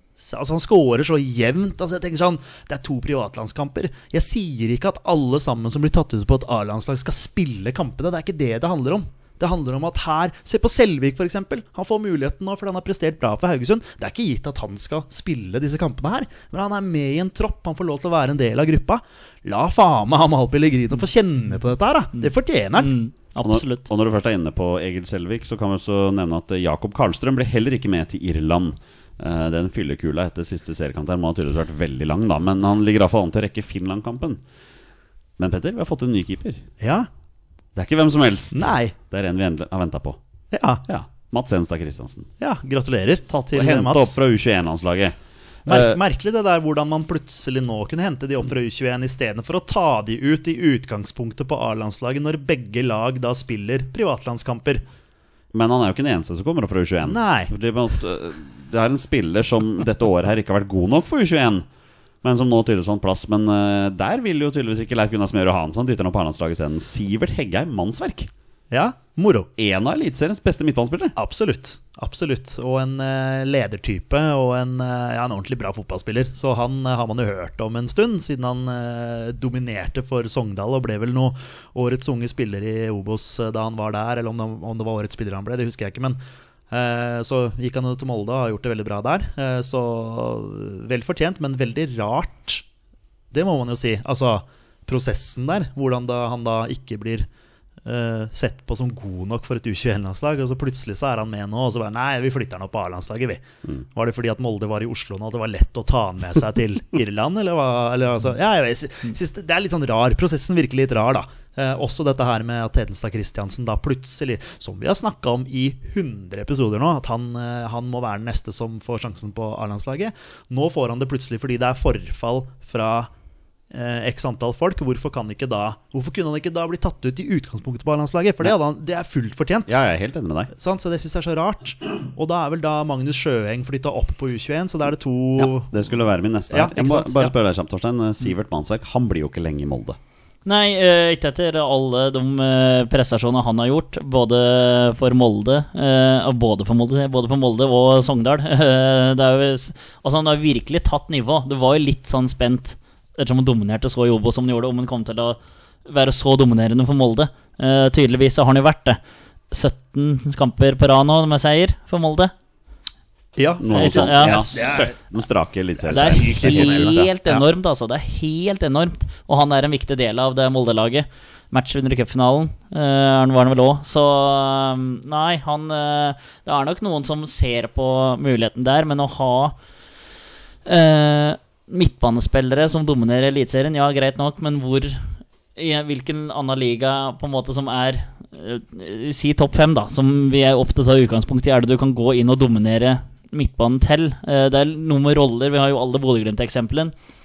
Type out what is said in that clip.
Så- Altså, han scorer så jevnt. Altså, jeg tenker sånn, Det er to privatlandskamper. Jeg sier ikke at alle sammen som blir tatt ut på et A-landslag, skal spille kampene. Det er ikke det det handler om. Det handler om at her Se på Selvik, f.eks. Han får muligheten nå fordi han har prestert bra for Haugesund. Det er ikke gitt at han skal spille disse kampene her, men han er med i en tropp. Han får lov til å være en del av gruppa. La faen meg Amal Pellegrino få kjenne på dette her, da. Det fortjener han. Mm, Og når, absolutt. og når du først er inne på Egil Selvik, så kan vi også nevne at eh, Jakob Karlstrøm ble heller ikke med til Irland. Eh, Den fyllekula etter siste seriekamp der må ha tydeligvis vært veldig lang, da. Men han ligger iallfall an til å rekke Finland-kampen. Men Petter, vi har fått en ny keeper. Ja. Det er ikke hvem som helst. Nei. Det er en vi endelig har venta på. Ja. Ja. Mats Enstad Christiansen. ja. Gratulerer Tatt og henta opp fra U21-landslaget. Mer Eh, merkelig det der hvordan man plutselig nå kunne hente de opp fra U21 istedenfor å ta de ut i utgangspunktet på A-landslaget, når begge lag da spiller privatlandskamper. Men han er jo ikke den eneste som kommer opp fra U21. Nei. Fordi, på en måte, øh, Det er en spiller som dette året her ikke har vært god nok for U21, men som nå tydeligvis har en plass. Men eh, øh, der vil jo tydeligvis ikke Leif Gunnar Smøre ha han, så han dytter han opp på A-landslaget isteden. Sivert Heggheim, mannsverk. Ja, moro. En av eliteseriens beste midtbanespillere. Absolutt. absolutt Og en eh, ledertype og en, eh, ja, en ordentlig bra fotballspiller. Så han eh, har man jo hørt om en stund, siden han eh, dominerte for Sogndal og ble vel noe årets unge spiller i Obos eh, da han var der, eller om det, om det var årets spiller han ble, det husker jeg ikke. men eh, så gikk han jo til Molde og har gjort det veldig bra der. Eh, Så eh, vel fortjent, men veldig rart det må man jo si. Altså prosessen der, hvordan da han da ikke blir eh, sett på som god nok for et U21-landslag, og så plutselig så er han med nå, og så bare Nei, vi flytter han opp på A-landslaget, vi. Var det fordi at Molde var i Oslo nå, at det var lett å ta han med seg til Irland, eller hva? Eller, altså, ja, jeg vet- jeg synes det det er litt sånn rar. Prosessen virker litt rar, da. Eh, også dette her med at Hedenstad Christiansen da plutselig, som vi har snakka om i 100 episoder nå, at han, eh, han må være den neste som får sjansen på A-landslaget. Nå får han det plutselig fordi det er forfall fra eh, x antall folk, hvorfor, kan ikke da, hvorfor kunne han ikke da bli tatt ut i utgangspunktet på A-landslaget? For det, hadde han, det er fullt fortjent. Ja, jeg er helt enig med deg. Sant? Så det syns jeg er så rart. Og da er vel da Magnus Sjøeng flytta opp på U21, så da er det to Ja, det skulle være min neste. Ja, her jeg må ikke sant? bare Ja. spørre deg, kjapt, Torstein. Sivert Mannsverk han blir jo ikke lenge i Molde. Nei, eh, ikke etter alle de eh, prestasjonene han har gjort, både for Molde eh, og Både for Molde, både for Molde og Sogndal. Eh, Det er jo, s- altså han har virkelig tatt nivå. Det var jo litt sånn spent ettersom han dominerte så i Obos som han gjorde, om han kom til å være så dominerende for Molde. Eh, Tydeligvis så har han jo vært det. 17 kamper på rad nå med seier for Molde. Ja, Noe Ikke- sånt. ja. Ja, Det 17 strake Det eliteserier. er helt Ja. enormt, altså. Det er helt enormt. Og han er en viktig del av det Molde-laget. Match under cupfinalen eh, han var han vel òg. Så um, nei, han eh, Det er nok noen som ser på muligheten der, men å ha eh, midtbanespillere som dominerer Eliteserien, ja, greit nok, men hvor i hvilken annen liga på en måte som er eh, Si topp fem, da, som vi er ofte tar utgangspunkt i, er det du kan gå inn og dominere midtbanen til. Eh, Det er noe med roller. Vi har jo alle Bodø-Glimt-eksempelen.